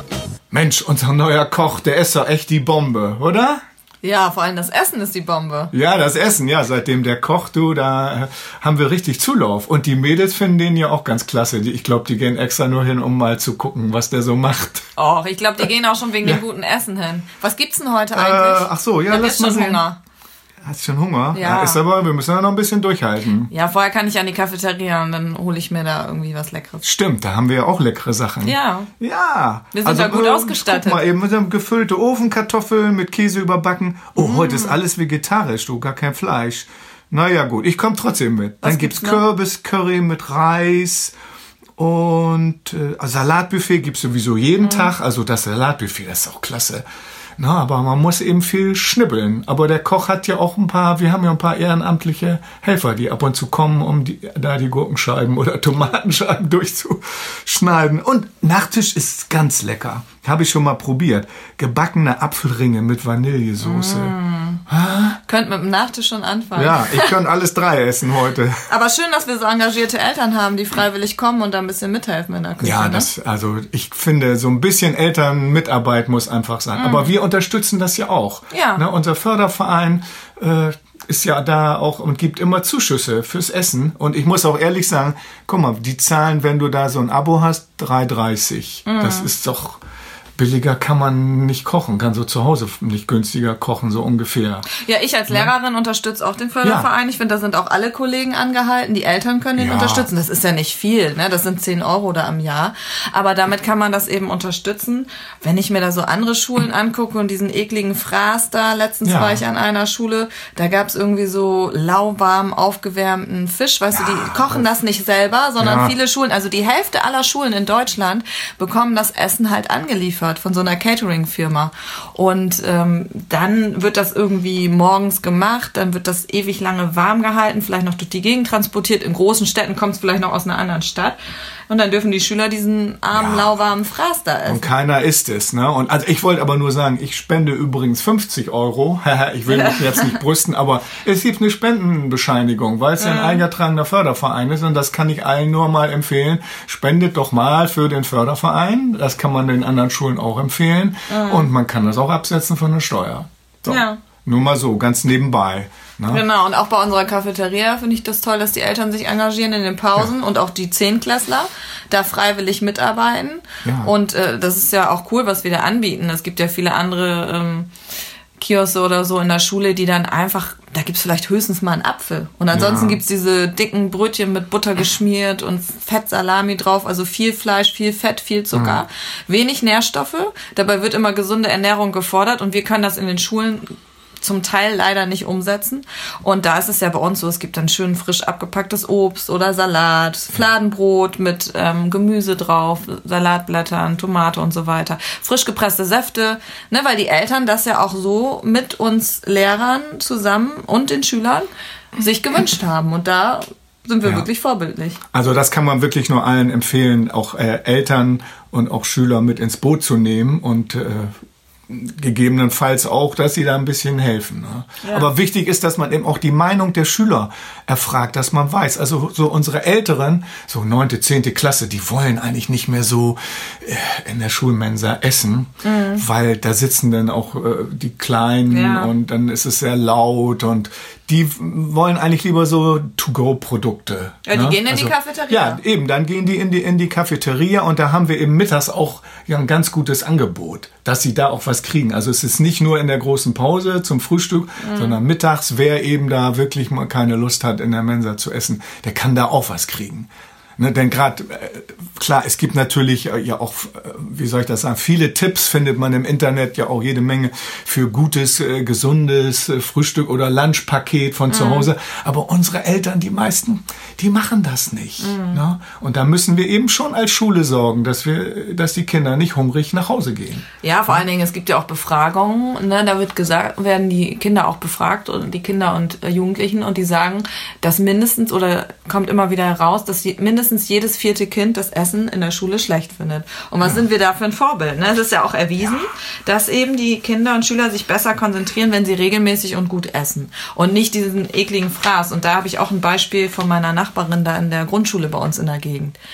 Mensch, unser neuer Koch, der ist doch echt die Bombe, oder? Ja, vor allem das Essen ist die Bombe. Ja, das Essen, ja, seitdem der kocht, du, da äh, haben wir richtig Zulauf. Und die Mädels finden den ja auch ganz klasse. Ich glaube, die gehen extra nur hin, um mal zu gucken, was der so macht. Och, ich glaube, die gehen auch schon wegen Ja. dem guten Essen hin. Was gibt's denn heute Äh, eigentlich? ach so, ja, hab lass mal schon sehen. Hunger. Hast schon Hunger? Ja. Ist aber, wir müssen ja noch ein bisschen durchhalten. Ja, vorher kann ich an die Cafeteria und dann hole ich mir da irgendwie was Leckeres. Stimmt, da haben wir ja auch leckere Sachen. Ja. Ja. Wir sind da gut äh, ausgestattet. Guck mal eben, wir haben gefüllte Ofenkartoffeln mit Käse überbacken. Oh, Mm. heute ist alles vegetarisch, du, gar kein Fleisch. Naja, gut, ich komme trotzdem mit. Was Dann gibt's gibt's? Kürbiscurry mit Reis und äh, Salatbuffet gibt's sowieso jeden Tag. Also das Salatbuffet, das ist auch klasse. Na, aber man muss eben viel schnibbeln. Aber der Koch hat ja auch ein paar, wir haben ja ein paar ehrenamtliche Helfer, die ab und zu kommen, um die, da die Gurkenscheiben oder Tomatenscheiben durchzuschneiden. Und Nachtisch ist ganz lecker. Habe ich schon mal probiert. Gebackene Apfelringe mit Vanillesoße. Könnt mit dem Nachtisch schon anfangen. Ja, ich kann alles drei essen heute. Aber schön, dass wir so engagierte Eltern haben, die freiwillig kommen und da ein bisschen mithelfen in der Küche. Ja, ne? das, also ich finde, so ein bisschen Elternmitarbeit muss einfach sein. Aber wir unterstützen das ja auch. Ja. Ne, unser Förderverein äh, ist ja da auch und gibt immer Zuschüsse fürs Essen. Und ich muss auch ehrlich sagen, guck mal, die Zahlen, wenn du da so ein Abo hast, 3,30. Das ist doch billiger kann man nicht kochen, kann so zu Hause nicht günstiger kochen, so ungefähr. Ja, ich als Lehrerin unterstütze auch den Förderverein. Ich finde, da sind auch alle Kollegen angehalten. Die Eltern können den Ja. unterstützen. Das ist ja nicht viel, ne? Das sind 10 Euro da im Jahr. Aber damit kann man das eben unterstützen. Wenn ich mir da so andere Schulen angucke und diesen ekligen Fraß da, letztens Ja. war ich an einer Schule, da gab's irgendwie so lauwarm aufgewärmten Fisch. Weißt du, die kochen das nicht selber, sondern Ja. viele Schulen, also die Hälfte aller Schulen in Deutschland bekommen das Essen halt angeliefert von so einer Catering-Firma. Und ähm, dann wird das irgendwie morgens gemacht, dann wird das ewig lange warm gehalten, vielleicht noch durch die Gegend transportiert. In großen Städten kommt es vielleicht noch aus einer anderen Stadt. Und dann dürfen die Schüler diesen armen, Ja. lauwarmen Fraß da essen. Und keiner isst es, ne? Und also ich wollte aber nur sagen, ich spende übrigens 50 Euro. ich will mich jetzt nicht brüsten, aber es gibt eine Spendenbescheinigung, weil es ja ein eingetragener Förderverein ist und das kann ich allen nur mal empfehlen. Spendet doch mal für den Förderverein. Das kann man den anderen Schulen auch empfehlen. Und man kann das auch absetzen von der Steuer. So. Ja. Nur mal so, ganz nebenbei. Ne? Genau, und auch bei unserer Cafeteria finde ich das toll, dass die Eltern sich engagieren in den Pausen und auch die Zehnklässler da freiwillig mitarbeiten. Ja. Und äh, das ist ja auch cool, was wir da anbieten. Es gibt ja viele andere ähm, Kioske oder so in der Schule, die dann einfach, da gibt's vielleicht höchstens mal einen Apfel. Und ansonsten Ja. gibt's diese dicken Brötchen mit Butter geschmiert und Fettsalami drauf, also viel Fleisch, viel Fett, viel Zucker, wenig Nährstoffe. Dabei wird immer gesunde Ernährung gefordert und wir können das in den Schulen zum Teil leider nicht umsetzen. Und da ist es ja bei uns so, es gibt dann schön frisch abgepacktes Obst oder Salat, Fladenbrot mit ähm, Gemüse drauf, Salatblättern, Tomate und so weiter. Frisch gepresste Säfte, ne, weil die Eltern das ja auch so mit uns Lehrern zusammen und den Schülern sich gewünscht haben. Und da sind wir Ja. wirklich vorbildlich. Also das kann man wirklich nur allen empfehlen, auch äh, Eltern und auch Schüler mit ins Boot zu nehmen und äh, gegebenenfalls auch, dass sie da ein bisschen helfen. Ne? Aber wichtig ist, dass man eben auch die Meinung der Schüler erfragt, dass man weiß. Also so unsere Älteren, so neunte, zehnte Klasse, die wollen eigentlich nicht mehr so äh, in der Schulmensa essen, weil da sitzen dann auch äh, die Kleinen Ja. und dann ist es sehr laut und die wollen eigentlich lieber so To-Go-Produkte. Ja, die gehen in die Cafeteria. Ja, eben, dann gehen die in die, in die Cafeteria und da haben wir eben mittags auch ja, ein ganz gutes Angebot, dass sie da auch was kriegen. Also es ist nicht nur in der großen Pause zum Frühstück, Mhm. sondern mittags, wer eben da wirklich mal keine Lust hat, in der Mensa zu essen, der kann da auch was kriegen. Ne, denn gerade, äh, klar, es gibt natürlich äh, ja auch, äh, wie soll ich das sagen, viele Tipps findet man im Internet ja auch jede Menge für gutes, gesundes Frühstück oder Lunchpaket von zu Hause. Aber unsere Eltern, die meisten, die machen das nicht. Ne? Und da müssen wir eben schon als Schule sorgen, dass wir, dass die Kinder nicht hungrig nach Hause gehen. Ja, vor allen Dingen, es gibt ja auch Befragungen, ne, da wird gesagt, werden die Kinder auch befragt und die Kinder und Jugendlichen und die sagen, dass mindestens oder kommt immer wieder heraus, dass die mindestens mindestens jedes vierte Kind das Essen in der Schule schlecht findet. Und was sind wir da für ein Vorbild? Ne? Es ist ja auch erwiesen, dass eben die Kinder und Schüler sich besser konzentrieren, wenn sie regelmäßig und gut essen und nicht diesen ekligen Fraß. Und da habe ich auch ein Beispiel von meiner Nachbarin da in der Grundschule bei uns in der Gegend.